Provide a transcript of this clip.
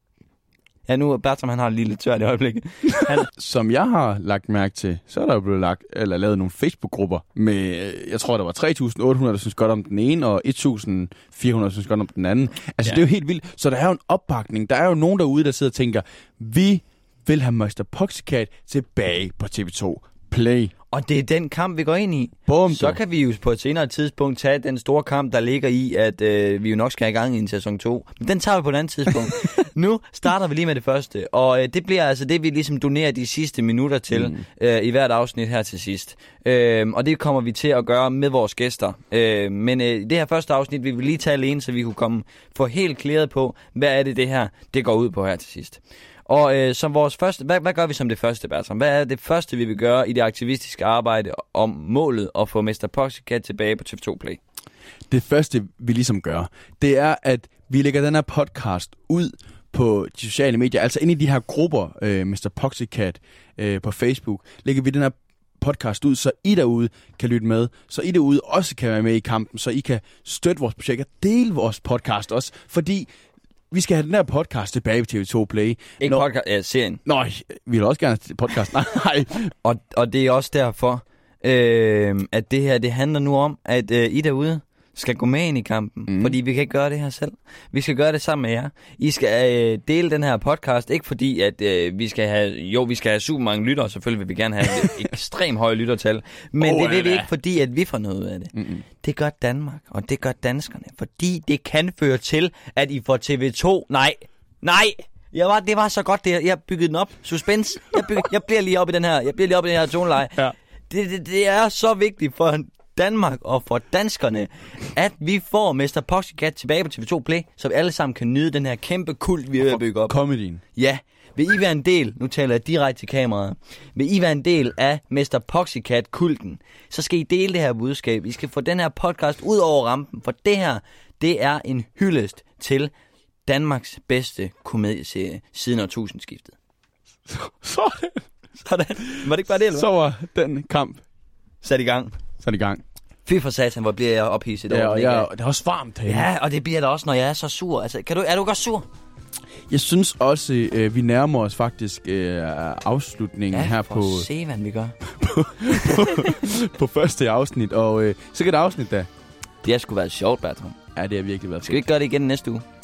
Ja, nu er Bertram, han har lige lidt tørt i øjeblikket. Han, Som jeg har lagt mærke til, så er der jo blevet lagt, eller lavet nogle Facebook-grupper med, øh, jeg tror, der var 3.800, der synes godt om den ene, og 1.400, der synes godt om den anden. Altså. Ja. det er jo helt vildt. Så der er jo en opbakning. Der er jo nogen derude, der sidder og tænker, vi vil have Mr. Poxycat tilbage på TV2 Play. Og det er den kamp, vi går ind i. Bum, Så kan vi jo på et senere tidspunkt tage den store kamp, der ligger i, at øh, vi jo nok skal i gang i en sæson 2. Men den tager vi på et andet tidspunkt. nu starter vi lige med det første, og øh, det bliver altså det, vi ligesom donerer de sidste minutter til mm. øh, i hvert afsnit her til sidst. Øh, og det kommer vi til at gøre med vores gæster. Øh, men øh, det her første afsnit vil vi lige tage alene, så vi kunne komme få helt klæret på, hvad er det det her, det går ud på her til sidst. Og øh, som vores første, hvad, hvad gør vi som det første, Bertram? Hvad er det første, vi vil gøre i det aktivistiske arbejde om målet at få Mr. Poxycat tilbage på TV2 Play? Det første, vi ligesom gør, det er, at vi lægger den her podcast ud på de sociale medier, altså ind i de her grupper, øh, Mr. Poxycat øh, på Facebook, lægger vi den her podcast ud, så I derude kan lytte med, så I derude også kan være med i kampen, så I kan støtte vores projekt og dele vores podcast også, fordi vi skal have den her podcast tilbage på TV2 Play. Ikke Nå- podcast, ja, serien. Nå, vi vil også gerne have podcast. Nej, Og, og det er også derfor, øh, at det her, det handler nu om, at øh, I derude skal gå med ind i kampen. Mm. Fordi vi kan ikke gøre det her selv. Vi skal gøre det sammen med jer. I skal øh, dele den her podcast, ikke fordi, at øh, vi skal have, jo, vi skal have super mange lyttere, selvfølgelig vil vi gerne have et ekstremt høje lyttertal, men oh, det vil vi ikke, fordi at vi får noget ud af det. Mm-mm. Det gør Danmark, og det gør danskerne, fordi det kan føre til, at I får TV2. Nej, nej, jeg var, det var så godt, det jeg byggede den op. Suspense. Jeg, bygge, jeg bliver lige op i den her, jeg bliver lige op i den her toneleje. Ja. Det, det, det er så vigtigt for Danmark og for danskerne, at vi får Mr. Poxycat tilbage på TV2 Play, så vi alle sammen kan nyde den her kæmpe kult, vi er ved at bygge op. comedyen. Ja, vil I være en del, nu taler jeg direkte til kameraet, vil I være en del af Mr. Poxycat-kulten, så skal I dele det her budskab. I skal få den her podcast ud over rampen, for det her, det er en hyldest til Danmarks bedste komedieserie siden årtusindskiftet. Sådan. Sådan. Var det ikke bare det, eller Så hvad? var den kamp Sat i gang. Sat i gang. Fy for satan, hvor bliver jeg ophidset Ja, over den, jeg, det er også varmt herinde. Ja, og det bliver der også, når jeg er så sur. Altså, kan du, er du godt sur? Jeg synes også, øh, vi nærmer os faktisk øh, afslutningen Ja, her på, se, hvad vi gør. på første afsnit. Og øh, så kan afsnit da. Det har sgu været sjovt, Bertram. Ja, det har virkelig været Skal vi ikke gøre det igen næste uge?